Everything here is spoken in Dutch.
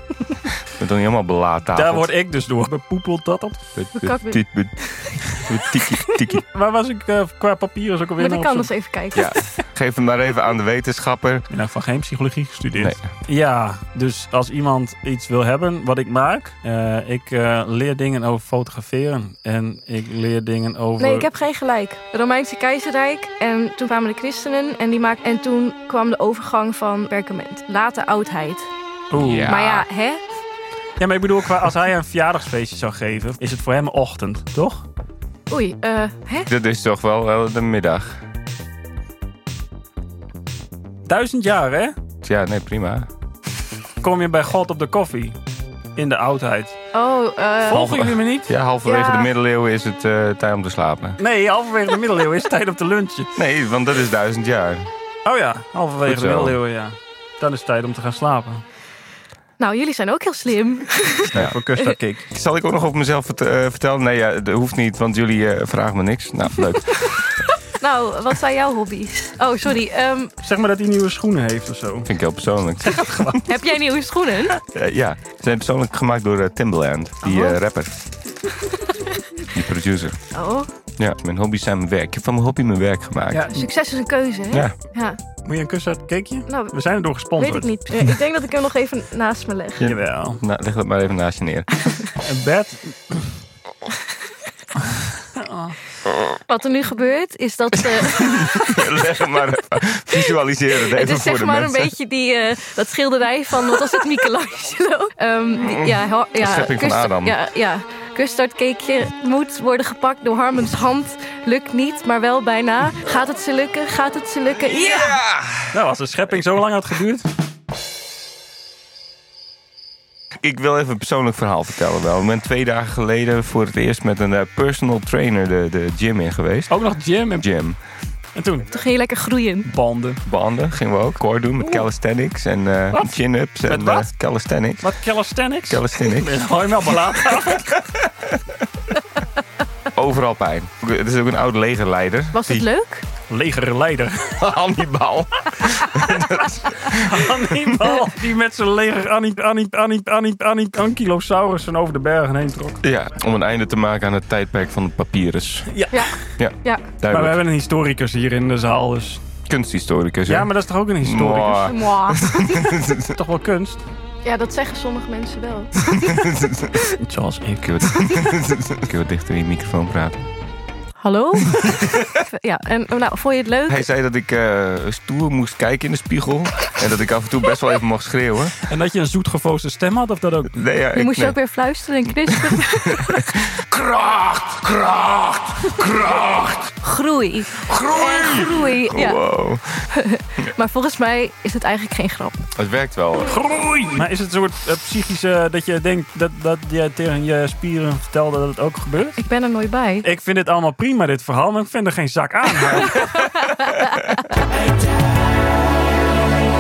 We doen helemaal belaat Daar word ik dus door bepoepeld dat op. Tiki, tiki. Waar was ik eh, qua papieren ook alweer Maar dan naar kan op eens zoek? even kijken. Ja, geef hem maar even aan de wetenschapper. Ik ben eigenlijk van geen psychologie gestudeerd. Nee. Ja, dus als iemand iets wil hebben wat ik maak, eh, ik eh, leer dingen over fotograferen en ik leer dingen over. Nee, ik heb geen gelijk. Het Romeinse keizerrijk en toen kwamen de christenen en die maakten... En toen kwam de overgang van perkament. Late oudheid. Oeh. Ja. Maar ja, hè? Ja, maar ik bedoel, qua, als hij een verjaardagsfeestje zou geven, is het voor hem ochtend, toch? Oei, eh, hè? Dat is toch wel wel de middag. Duizend jaar, hè? Ja, nee, prima. Kom je bij God op de koffie. In de oudheid. Oh, eh... Volgen jullie me niet? Ja, halverwege Ja. de middeleeuwen is het eh, tijd om te slapen. Nee, halverwege de middeleeuwen is het tijd om te lunchen. Nee, want dat is duizend jaar. Oh ja, halverwege Goed de zo. middeleeuwen, ja. Dan is het tijd om te gaan slapen. Nou, jullie zijn ook heel slim. Ja. Voor Kusta Kik. Zal ik ook nog op mezelf vert- eh, vertellen? Nee, ja, dat hoeft niet, want jullie eh, vragen me niks. Nou, leuk. nou, wat zijn jouw hobby's? Oh, sorry. ehm, Zeg maar dat hij nieuwe schoenen heeft of zo. Vind ik heel persoonlijk. heb jij nieuwe schoenen? Eh, ja, ze zijn persoonlijk gemaakt door eh, Timbaland, die Oh. eh, rapper. Die producer. Oh, Ja, mijn hobby's zijn mijn werk. Ik heb van mijn hobby mijn werk gemaakt. Ja, succes is een keuze, hè? Ja. ja. moet je een Kusta Kikje? Nou, We zijn erdoor weet gesponsord. ik niet. Eh, Ik denk dat ik hem nog even naast me leg. Ja. Jawel. Nou, leg dat maar even naast je neer. Een bed. Wat er nu gebeurt, is dat... eh, leg het maar even. Visualiseer het even Het is voor zeg de maar mensen. een beetje die, eh, dat schilderij van, wat was het, Michelangelo? Ehm, die- ja, ho- ja, schepping van custard- Adam. Ja, ja. Custardcakeje moet worden gepakt door Harmens hand. Lukt niet, maar wel bijna. Gaat het ze lukken? Gaat het ze lukken? Ja! Nou, als de schepping zo lang had geduurd. Ik wil even een persoonlijk verhaal vertellen wel. Ik ben twee dagen geleden voor het eerst met een eh, personal trainer de, de gym in geweest. Ook nog Jim en, Gym. en toen Toen ging je lekker groeien. banden. Banden gingen we ook. Core doen met calisthenics en eh, Wat? chin-ups. en wat? eh, calisthenics. Wat calisthenics? Calisthenics. Hou je me al belaten? Overal pijn. Het is ook een oud legerleider. Was het Die- leuk? Legerleider. Hannibal. Hannibal. Die met zijn leger Annie, Annie, Annie, Annie, Annie, Ankylosaurussen over de bergen heen trok. Ja, om een einde te maken aan het tijdperk van de papyrus. Ja. Ja. Ja, Maar we Duidelijk. hebben een historicus hier in de zaal, dus... Kunsthistoricus. Ja, hè? maar dat is toch ook een historicus? Mwah. Mwah. Dat is toch wel kunst? ja dat zeggen sommige mensen wel. Zoals ik. Kun je wat- kun je wat dichter in je microfoon praten? Hallo? ja, en eh, nou, vond je het leuk? Hij zei dat ik eh, stoer moest kijken in de spiegel. En dat ik af en toe best wel even mocht schreeuwen. En dat je een zoetgevoosde stem had, of dat ook? Nee, ja, Je ik- moest je nee. ook weer fluisteren en knisperen. Kracht, kracht, kracht, Groei. groei. Groei. Ja. Wow. Maar volgens mij is het eigenlijk geen grap. Het werkt wel. Groei! Maar is het een soort eh, psychische... dat je denkt dat, dat je tegen je spieren vertelde dat het ook gebeurt? Ik ben er nooit bij. Ik vind dit allemaal prima, dit verhaal, maar ik vind er geen zak aan.